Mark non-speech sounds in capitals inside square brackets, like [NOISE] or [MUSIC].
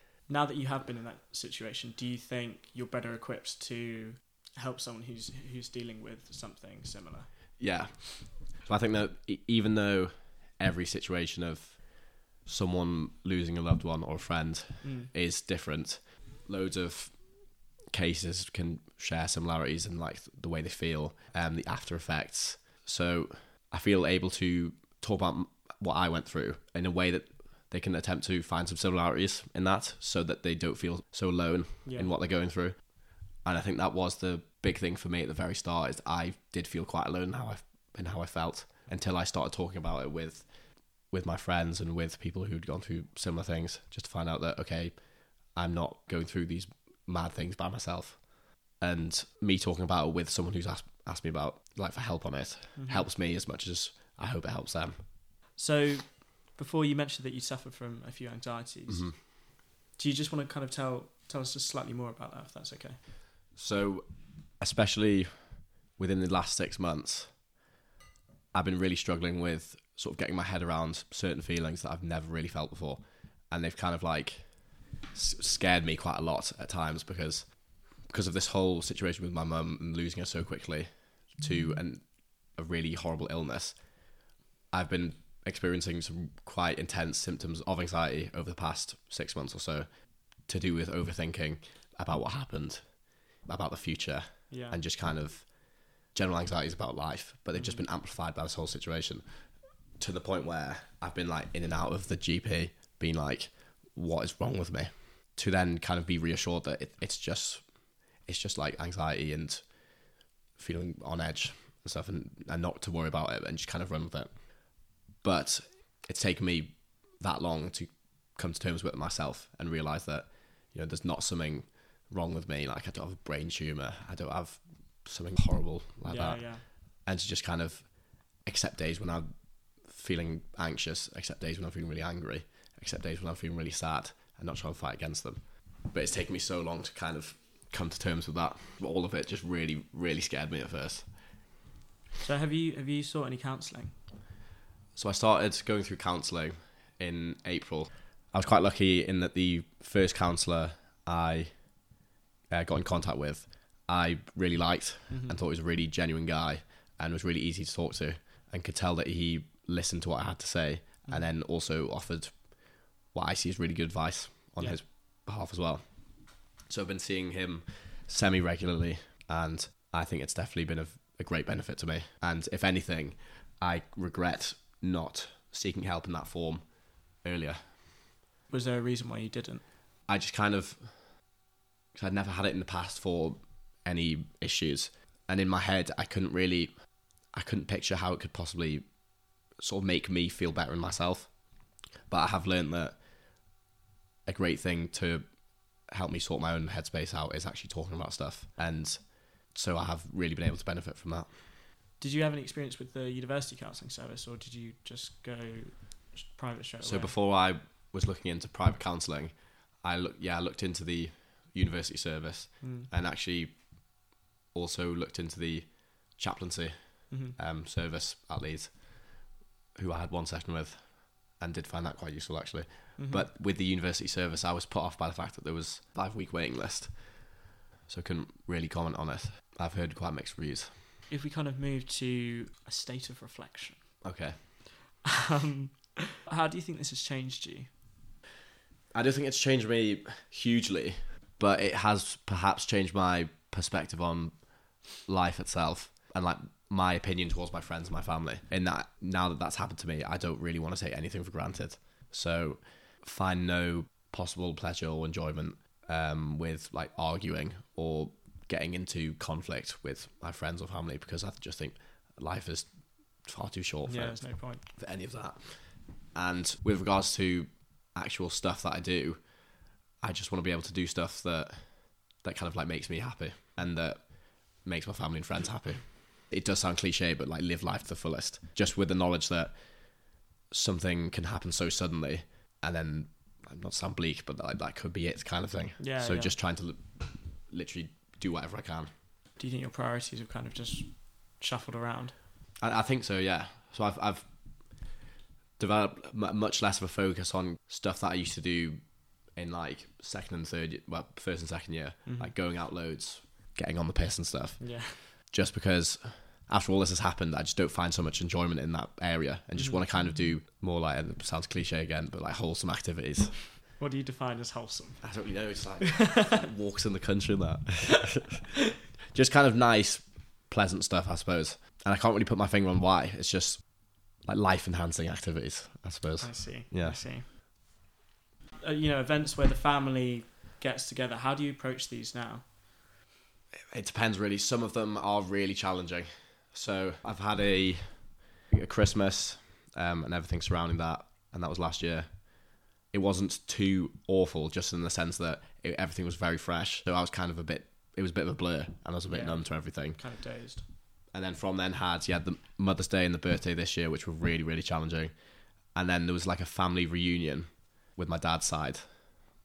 Now that you have been in that situation, do you think you're better equipped to help someone who's who's dealing with something similar? Yeah. So I think that even though every situation of someone losing a loved one or a friend Mm. is different, loads of cases can share similarities in like the way they feel and the after effects. So I feel able to talk about what I went through in a way that they can attempt to find some similarities in that so that they don't feel so alone Yeah. in what they're going through. And I think that was the big thing for me at the very start is I did feel quite alone in how I in how I felt until I started talking about it with with my friends and with people who'd gone through similar things just to find out that okay I'm not going through these mad things by myself and me talking about it with someone who's asked, asked me about like for help on it Mhm. helps me as much as I hope it helps them So, before you mentioned that you suffer from a few anxieties, Mhm. do you just want to kind of tell tell us just slightly more about that, if that's okay? So, especially within the last six months, I've been really struggling with sort of getting my head around certain feelings that I've never really felt before. And they've kind of like s- scared me quite a lot at times because because of this whole situation with my mum and losing her so quickly to mm. an, a really horrible illness. I've been experiencing some quite intense symptoms of anxiety over the past six months or so to do with overthinking about what happened, about the future, Yeah. and just kind of general anxieties about life. But they've just mm-hmm. been amplified by this whole situation to the point where I've been like in and out of the GP, being like, "What is wrong with me?" To then kind of be reassured that it, it's just, it's just like anxiety and feeling on edge and stuff, and, and not to worry about it and just kind of run with it. But it's taken me that long to come to terms with it myself and realize that you know there's not something wrong with me. Like I don't have a brain tumor. I don't have something horrible like yeah, that yeah. and to just kind of accept days when I'm feeling anxious, except days when I'm feeling really angry, except days when I'm feeling really sad, and not trying to fight against them. But it's taken me so long to kind of come to terms with that. All of it just really, really scared me at first. So have you have you sought any counselling? So I started going through counselling in April. I was quite lucky in that the first counsellor I uh, got in contact with, I really liked and thought he was a really genuine guy and was really easy to talk to and could tell that he listened to what I had to say and mm. then also offered what I see as really good advice on Yeah. his behalf as well. So I've been seeing him semi regularly and I think it's definitely been of a great benefit to me. And if anything, I regret not seeking help in that form earlier. Was there a reason why you didn't? I just kind of, cause I'd never had it in the past for any issues, and in my head, I couldn't really, I couldn't picture how it could possibly sort of make me feel better in myself. But I have learned that a great thing to help me sort my own headspace out is actually talking about stuff, and so I have really been able to benefit from that. Did you have any experience with the university counselling service, or did you just go private straight So away? before I was looking into private counselling, I look yeah I looked into the university service Mm. and actually also looked into the chaplaincy Mhm. um, service at Leeds, who I had one session with, and did find that quite useful actually. Mhm. But with the university service, I was put off by the fact that there was a five week waiting list, so I couldn't really comment on it. I've heard quite mixed reviews. if we kind of move to a state of reflection, Okay, um, how do you think this has changed you? I don't think it's changed me hugely, but it has perhaps changed my perspective on life itself and like my opinion towards my friends and my family. In that, now that that's happened to me, I don't really want to take anything for granted. So, find no possible pleasure or enjoyment um, with like arguing or getting into conflict with my friends or family because I just think life is far too short for Yeah, there's no point. for any of that. And with regards to actual stuff that I do, I just want to be able to do stuff that that kind of like makes me happy and that makes my family and friends happy. It does sound cliche, but like live life to the fullest, just with the knowledge that something can happen so suddenly, and then not sound bleak, but like that could be it, kind of thing. Yeah, So yeah. just trying to li- literally do whatever I can. Do you think your priorities have kind of just shuffled around? I, I think so, yeah. So I've I've developed m- much less of a focus on stuff that I used to do in like second and third, well, first and second year, mm-hmm. like going out loads, getting on the piss and stuff. Yeah. Just because after all this has happened, I just don't find so much enjoyment in that area, and just want to kind of do more like and it sounds cliche again, but like wholesome activities. What do you define as wholesome? I don't really know. It's like [LAUGHS] walks in the country and that. [LAUGHS] just kind of nice, pleasant stuff, I suppose. And I can't really put my finger on why. It's just like life enhancing activities, I suppose. I see. Yeah. I see. Uh, you know, events where the family gets together. How do you approach these now? It depends really. Some of them are really challenging. So I've had a, a Christmas um, and everything surrounding that, and that was last year. It wasn't too awful, just in the sense that it, everything was very fresh. So I was kind of a bit. It was a bit of a blur, and I was a bit Yeah. numb to everything. Kind of dazed. and then from then had you had the Mother's Day and the birthday this year, which were really really challenging, and then there was like a family reunion with my dad's side,